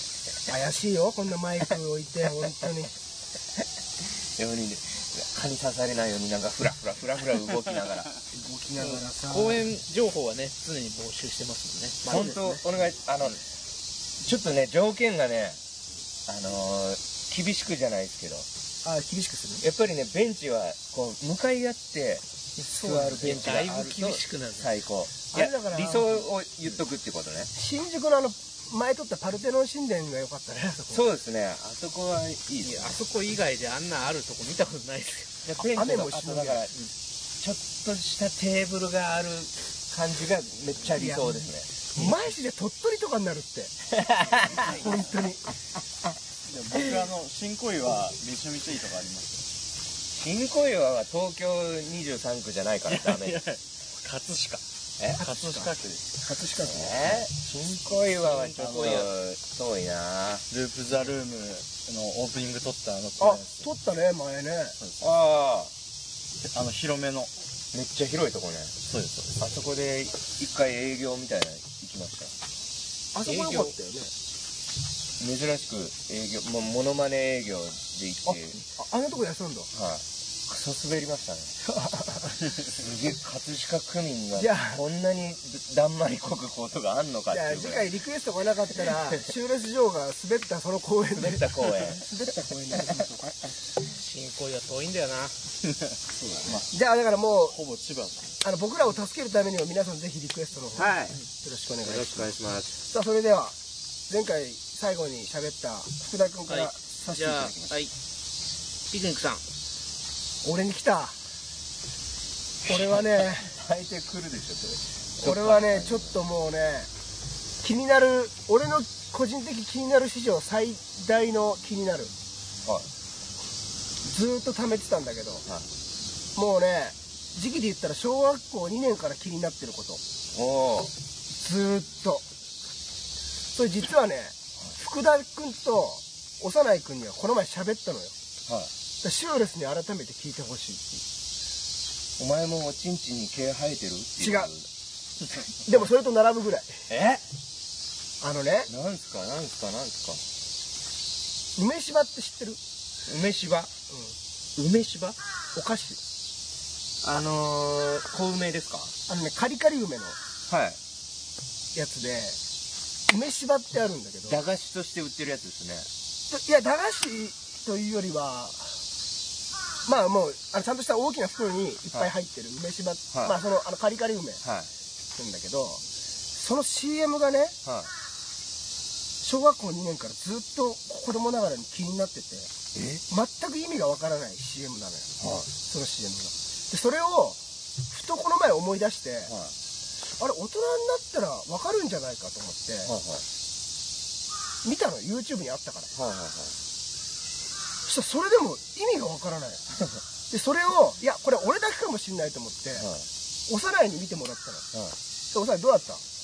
怪しいよ、こんなマイク置いて、本当に。ようにね蚊に刺されないようになんかフラフラフラフラ動きながら動きながらさ公園情報はね常に募集してますもん本ね、当お願いあのちょっとね条件がねあのー厳しくじゃないですけどあ、厳しくする。やっぱりねベンチはこう向かい合って座そるベンチがあるとだいぶ厳しくなるね最高あいやれだから理想を言っとくってことね、新宿のあの、前撮ったパルテノン神殿が良かったね、あそこそうですねあそこはいいですいねやあそこ以外であんなあるとこ見たことないですでベンチ雨のもあしのとげだるから、ちょっとしたテーブルがある感じがめっちゃ理想ですねマジで鳥取とかになるって。 本当に。た僕あの新恋はめちゃめちゃいいとこあります新小岩は東京23区じゃないからダメ葛飾え葛飾区です葛飾区。え新小岩はちょっと遠いなあループザルームのオープニング撮ったあの公あ園です、撮ったね、前ね。ああの広めのめっちゃ広いとこねそうですそうですあそこで一回営業みたいなの行きましたあそこ良かったよね。珍しく営業もうモノマネ営業で行ってあ、ああのとこで休んだ。 はいクソ滑りましたねすげえ葛飾区民がじゃあこんなにだんまりこくことがあんのかっじてゃあいう次ぐらい回リクエストがなかった らシューレス嬢が滑ったその公園で滑った公園滑った公園でやりましょうか新恋は遠いんだよな。じゃあだからもうほぼ千葉あの僕らを助けるためには皆さんぜひリクエストの方よはいろしくお願いしよまろすしくお願いしますさあそれでは前回最後に喋った福田君かはらいさせじていゃただあ、きます、はい。ピクニックさん。俺に来た俺は ね大抵来るでしょそ俺れはねちょっともうね気になる俺の個人的気になる史上最大の気になるはいずーっと貯めてたんだけど、はいもうね時期で言ったら小学校2年から気になってることおおずーっとそれ実はね福田君と幼い君にはこの前喋ったのよはいだからシューレスに改めて聞いてほしお前もおちんちんに毛生えてるってい違ういでもそれと並ぶぐらいえあのねなんすかなんすかなんす梅芝って知ってるか梅芝梅芝お菓子あのー、小梅ですかあのねカリカリ梅のはいやつで梅芝ってあるんだけど駄菓子として売ってるやつですねいや駄菓子というよりはまあもうあのちゃんとした大きな袋にいっぱい入ってる梅芝、はいまあそのあのカリカリ梅はいなんだけどその CM がねはい小学校2年からずっと子供ながらに気になっててえ全く意味がわからない CM なのよはいその CM がでそれをふとこの前思い出して、はいあれ大人になったらわかるんじゃないかと思って、はい見たの YouTube にあったからはいはいはいそしたらそれでも意味がわから ないでそれをいやこれ俺だけかもしんないと思って、はい幼いに見てもらったのはいで幼いどうだった